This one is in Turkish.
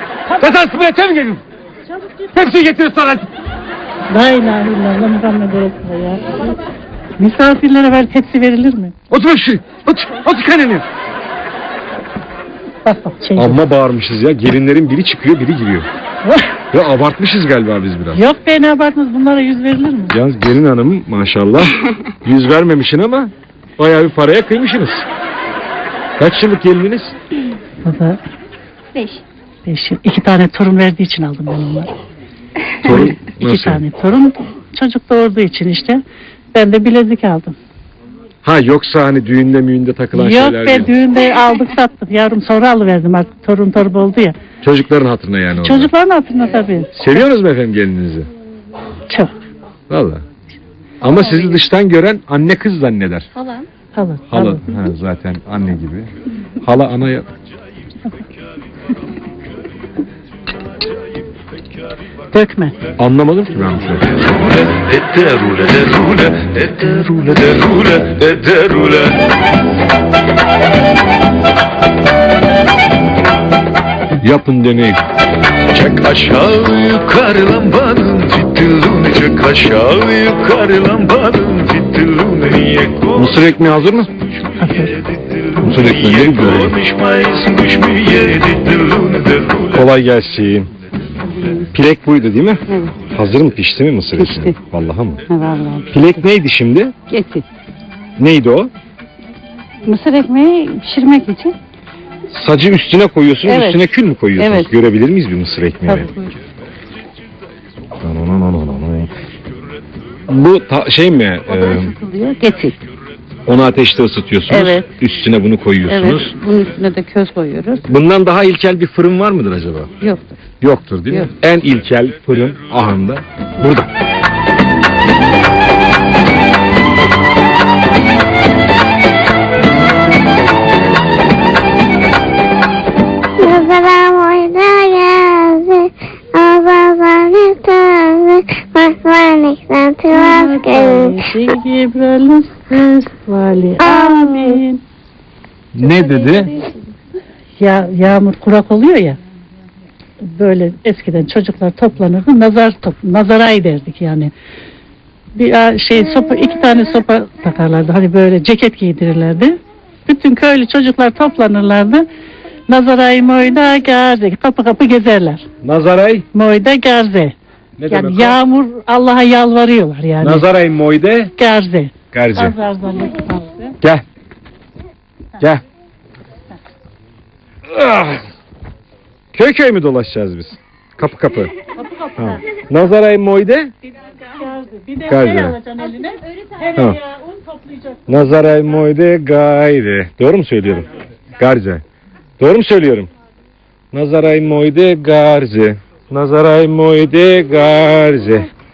Çatal sıfırete mi gelin? Hepsini getir sonra. La ilahe illallah Muhammed Resulullah ya. Misafirlere ver tepsi verilir mi? Otur şu. Otur. Otur kanını. Bak bak şey. Amma bağırmışız ya. Gelinlerin biri çıkıyor biri giriyor. Ya abartmışız galiba biz biraz. Yok be ne abartınız bunlara yüz verilir mi? Yalnız gelin hanım maşallah yüz vermemişsin ama bayağı bir paraya kıymışsınız. Kaç yıllık gelininiz? O da Beş. beş yıl. İki tane torun verdiği için aldım ben onları. Torun İki nasıl? tane torun çocuk doğurduğu için işte. Ben de bilezik aldım. Ha yoksa hani düğünde müğünde takılan Yok şeyler be değil. düğünde aldık sattık. Yavrum sonra alıverdim artık torun torba oldu ya. Çocukların hatırına yani onlar. Çocukların hatırına tabii. Seviyorsunuz mu efendim gelininizi? Çok. Valla. Ama sizi dıştan gören anne kız zanneder. Falan. Halı. Hala halı. ha, zaten anne gibi. Hala ana ya- Dökme. anlamadım ki ben bu şeyi. Ederule derule Ederule derule Ederule Yapın deneyin. Çek aşağı yukarı lambanın fitilini Çek aşağı yukarı lambanın fitilini Niye Mısır ekmeği hazır mı? Mısır ekmeği Ditilini derule Kolay gelsin. Pilek buydu değil mi? Hazır mı pişti mi mısır Pişti. ekmeği? Vallahi mı? Ha, vallahi. Pilek neydi şimdi? Getir. Neydi o? Mısır ekmeği pişirmek için. Sacı üstüne koyuyorsunuz, Evet. üstüne kül mü koyuyorsunuz? Evet. Görebilir miyiz bir mısır ekmeği? Tabii. Bu ta- şey mi? O da e, ısıtılıyor. Getir. Onu ateşte ısıtıyorsunuz. Evet. Üstüne bunu Evet. koyuyorsunuz. Bunun üstüne de köz koyuyoruz. Bundan daha ilkel bir fırın var mıdır acaba? Yoktur. Yoktur değil mi? Yok. En ilkel fırın ahanda burada. Babalar oyna geldi, Vali Amin. Ne dedi? Ya, yağmur kurak oluyor ya. Böyle eskiden çocuklar toplanırdı. Nazar top, nazaray derdik yani. Bir şey sopa iki tane sopa takarlardı. Hani böyle ceket giydirirlerdi. Bütün köylü çocuklar toplanırlardı. Nazaray moyda gerze. Kapı kapı gezerler. Nazaray Moyda gerze. ne demek Yani o? yağmur Allah'a yalvarıyorlar yani. Nazaray moyde Gerze. Nazardan Gel. Gel. Ah! Köy köy mü dolaşacağız biz? Kapı kapı. Ha. Nazaray moyde Bir de Gerze. şey alacaksın eline. Her Ha. ayağı un toplayacaksın. Nazaray moyde gayri. Doğru mu söylüyorum? Garze. Doğru mu söylüyorum? Nazaray moyde garze. Nazaray moyde garze.